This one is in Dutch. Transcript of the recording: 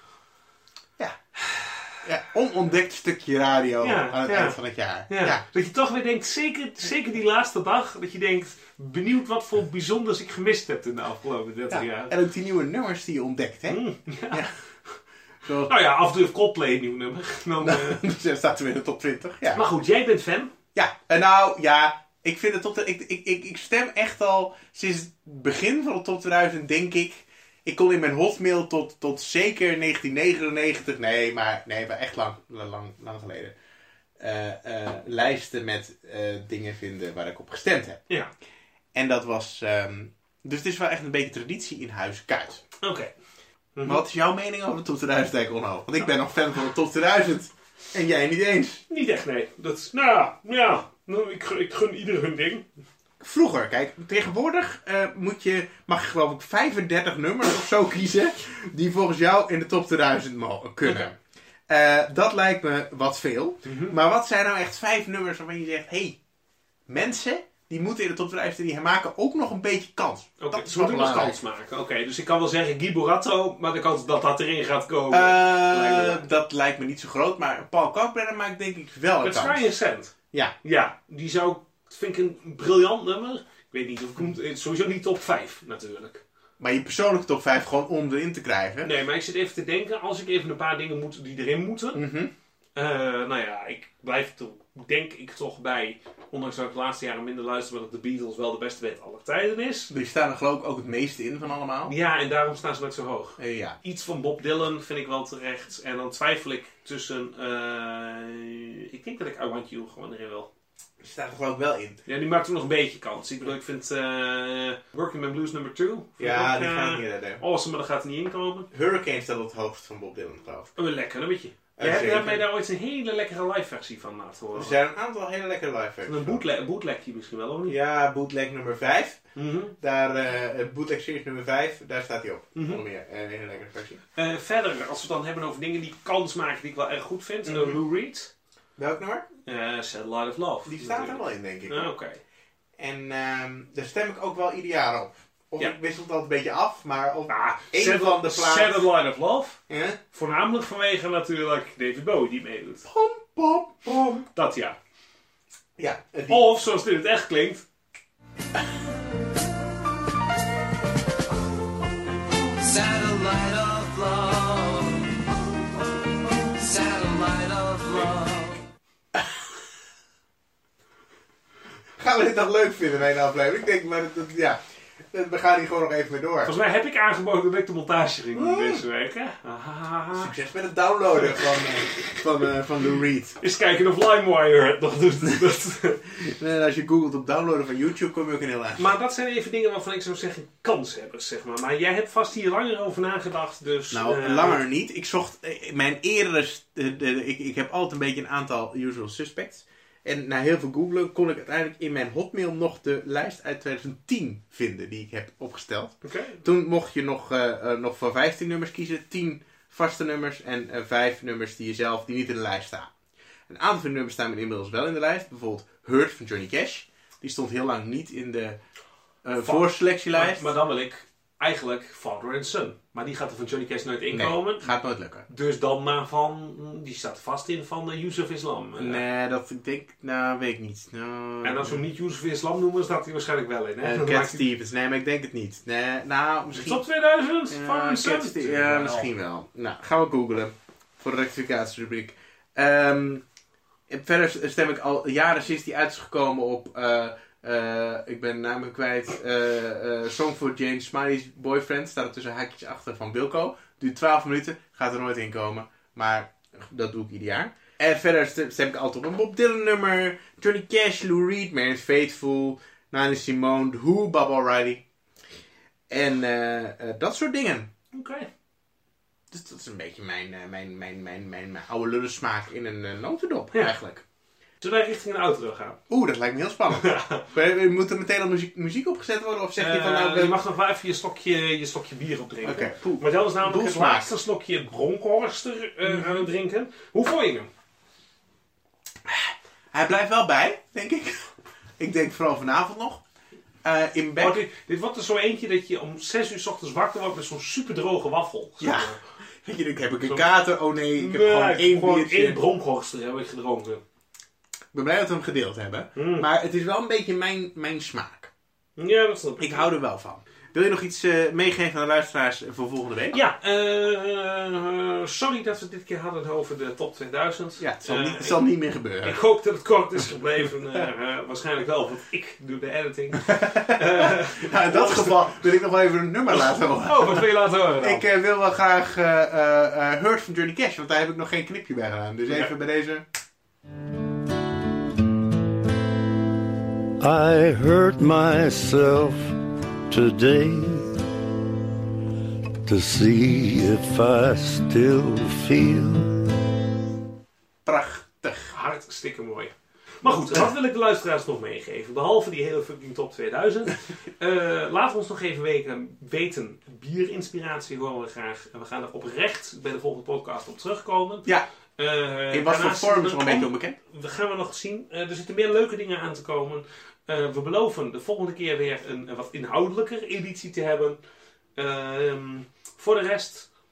Ja. ja onontdekt stukje radio Ja, aan het ja. eind van het jaar. Ja, Ja. Dat je toch weer denkt, zeker, zeker die laatste dag, dat je denkt, benieuwd wat voor bijzonders ik gemist heb in de afgelopen 30 Ja. jaar. En ook die nieuwe nummers die je ontdekt, hè? Mm, Ja. Zoals... Nou ja, af en toe Coldplay een nieuw nummer. Dan, eh, Ze Dus staat weer in de top 20. Ja. Maar goed, jij bent fan. Ja, eh, nou ja, ik vind het top. Ik, ik, ik, ik stem echt al sinds het begin van de top 2000, denk ik. Ik kon in mijn hotmail tot, tot zeker 1999, nee, maar, nee, maar echt lang, lang, lang geleden. eh, eh, lijsten met eh, dingen vinden waar ik op gestemd heb. Ja, En dat was. ehm, dus het is wel echt een beetje traditie in huis Kuit. oké. Maar wat is jouw mening over de top 2000, Dijk Onno? Want ik ben nog fan van de top 2000. En jij niet eens. Niet echt, nee. Dat is, nou ja, ja. Nou, ik, gun- ik gun ieder hun ding. Vroeger, kijk, tegenwoordig eh, moet je, mag je geloof ik 35 nummers of zo kiezen. Die volgens jou in de top 2000 mo- kunnen. Eh, dat Mhm. lijkt me wat veel. Maar wat zijn nou echt vijf nummers waarvan je zegt: hé, hey, mensen, die moeten in de top 15 die maken ook nog een beetje kans. Oké, dus dat is ze wel moeten nog belangrijk. kans maken. Oké, dus ik kan wel zeggen Giboratto, maar de kans dat dat erin gaat komen... Eh, lijkt me- dat lijkt me niet zo groot, maar Paul Kalkbrenner maakt denk ik wel een Met kans. Sky Cent. Ja. Ja, die zou... dat vind ik een briljant nummer. Ik weet niet of ik hem... Sowieso niet top 5, natuurlijk. Maar je persoonlijke top 5 gewoon om erin te krijgen. Nee, maar ik zit even te denken, als ik even een paar dingen moet die erin moeten. Mhm. Eh, nou ja, ik blijf toch, denk ik toch bij, ondanks dat ik de laatste jaren minder luister, maar dat de Beatles wel de beste band aller tijden is. Die staan er geloof ik ook het meeste in van allemaal. Ja, en daarom staan ze net zo hoog. Eh, ja. Iets van Bob Dylan vind ik wel terecht. En dan twijfel ik tussen. eh, ik denk dat ik I Want You gewoon erin wil. Die staan er geloof ik wel in. Ja, die maakt hem nog een beetje kans. Ik bedoel, ik vind eh, Working Man Blues nummer 2. Ja, eh, die gaan niet redden. Awesome, maar dat gaat er niet in komen. Hurricane staat op het hoogst van Bob Dylan geloof ik. Oh, een lekker nummertje. Eh, Jij hebt- jij zeker. hebt mij daar ooit een hele lekkere live versie van laten Er horen. zijn een aantal hele lekkere live versies. Oh. Een bootleg, bootlegje misschien wel, of niet? Ja, bootleg nummer 5. Mhm. Daar, eh, bootleg series nummer 5, daar staat hij op. Mhm. Onder meer. Eh, Een hele lekkere versie. Eh, verder, als we het dan hebben over dingen die kans maken die ik wel erg goed vind. eh, Mhm. Lou Reed, Welk nummer? eh Satellite of Love. Die staat er natuurlijk. wel in, denk ik. Ah, Oké. En ehm, daar stem ik ook wel ieder jaar op. Of Ja. ik wissel dat een beetje af, maar op Ah, één Satel- van de plaats- Satellite of Love. Eh? Voornamelijk vanwege natuurlijk David Bowie die meedoet. Pom, pom, pom. Dat ja. Ja, het lied. Of zoals dit het echt klinkt. Satellite of love. Satellite of love. Gaan we dit nog leuk vinden in één aflevering? Ik denk, maar dat, dat- ja, dat- we gaan hier gewoon nog even mee door. Volgens mij heb ik aangeboden dat ik de montage ging Mm. doen deze week. Hè? Ahaha. Succes met het downloaden van, eh, van, eh, van Lou Reed. Eens kijken of LimeWire het nog doet. Dat- En Eh, als je googelt op downloaden van YouTube, kom je ook een heel eind. Maar dat zijn even dingen waarvan ik zou zeggen kanshebbers, zeg maar. Maar jij hebt vast hier langer over nagedacht, dus... Nou, eh, langer niet. Ik zocht eh, mijn eerdere. st- eh, de- de- ik, ik heb altijd een beetje een aantal usual suspects. En na heel veel googlen kon ik uiteindelijk in mijn Hotmail nog de lijst uit 2010 vinden die ik heb opgesteld. Oké. Toen mocht je nog, eh, eh, nog voor 15 nummers kiezen. 10 vaste nummers en eh 5 nummers die, je zelf, die niet in de lijst staan. Een aantal van die nummers staan inmiddels wel in de lijst. Bijvoorbeeld Hurt van Johnny Cash. Die stond heel lang niet in de eh, Maar, voorselectielijst. maar dan wil ik eigenlijk Father and Son. Maar die gaat er van Johnny Cash nooit Nee, inkomen. gaat nooit lukken. Dus dan maar van... Die staat vast in van eh, Yusuf Islam. Eh, Nee, dat ik denk nou, weet ik niet. Nou, En als we hem niet Yusuf Islam noemen, staat hij waarschijnlijk wel in. Hè? eh, Dan Cat maakt hij- Stevens, nee, maar ik denk het niet. Nee, nou, misschien. Top 2000, Ja, Father and Cat Son. Stevens. Ja, misschien wel. Nou, gaan we googlen voor de rectificatierubriek. Ehm, en verder stem ik al jaren sinds die uit is gekomen op. eh, eh, ik ben namelijk kwijt. eh, eh, Song for James Smiley's Boyfriend staat er tussen haakjes achter van Wilco. Duurt 12 minuten, gaat er nooit in komen. Maar dat doe ik ieder jaar. En verder stem, stem ik altijd op een Bob Dylan nummer. Johnny Cash, Lou Reed, Man's Faithful, Nina Simone, The Who, Bob O'Reilly. En eh, eh, dat soort dingen. Oké. Dus dat is een beetje mijn, eh, mijn, mijn, mijn, mijn, mijn oude lullensmaak in een eh, notendop Ja. eigenlijk. Zullen wij richting een outro gaan? Oeh, dat lijkt me heel spannend. Maar, eh, Moet er meteen al muziek, muziek opgezet worden? Of zeg je van Eh, nou... je eh, mag nog wel even je stokje, je stokje bier opdrinken. Oké, poeh. Maar dat is namelijk het Doelsmaak. Mhm. laatste slokje Bronkhorster eh, aan het drinken. Hoe vond je hem? Hij blijft wel bij, denk ik. ik denk vooral vanavond nog. Eh, in bed. Oh, dit, dit wordt er zo eentje dat je om 6 uur s ochtends wakker wordt met zo'n super droge waffel. Ja. Weet je, ik heb ik een kater? Oh nee, ik heb Nee, gewoon één biertje. één Bronkhorster heb ik gedronken. Ik ben blij dat we hem gedeeld hebben. Mm. Maar het is wel een beetje mijn, mijn smaak. Ja, dat snap Ik hou er wel van. Wil je nog iets eh, meegeven aan de luisteraars voor volgende week? Ja, eh, eh, sorry dat we dit keer hadden over de top 2000. Ja, het zal, Eh, niet, het zal niet meer gebeuren. Ik hoop dat het kort is gebleven. eh, eh, waarschijnlijk wel, want ik doe de editing. Eh, Nou, in dat geval wil ik nog wel even een nummer laten horen. oh, wat wil je laten horen dan? Ik eh, wil wel graag eh, eh, eh, Hurt van Johnny Cash, want daar heb ik nog geen knipje bij gedaan. Dus even Ja. bij deze. I hurt myself today to see if I still feel. Prachtig. Hartstikke mooi. Maar goed, wat wil ik de luisteraars nog meegeven? Behalve die hele fucking top 2000. Eh laat ons nog even weten, weten. Bierinspiratie horen we graag. En we gaan er oprecht bij de volgende podcast op terugkomen. Ja, Eh, In wat voor daarnaast- vorm is nog een dan beetje kom- onbekend? We gaan we nog zien. Eh, er zitten meer leuke dingen aan te komen. Eh, we beloven de volgende keer weer een, eh, wat inhoudelijker editie te hebben. Ehm, voor de rest,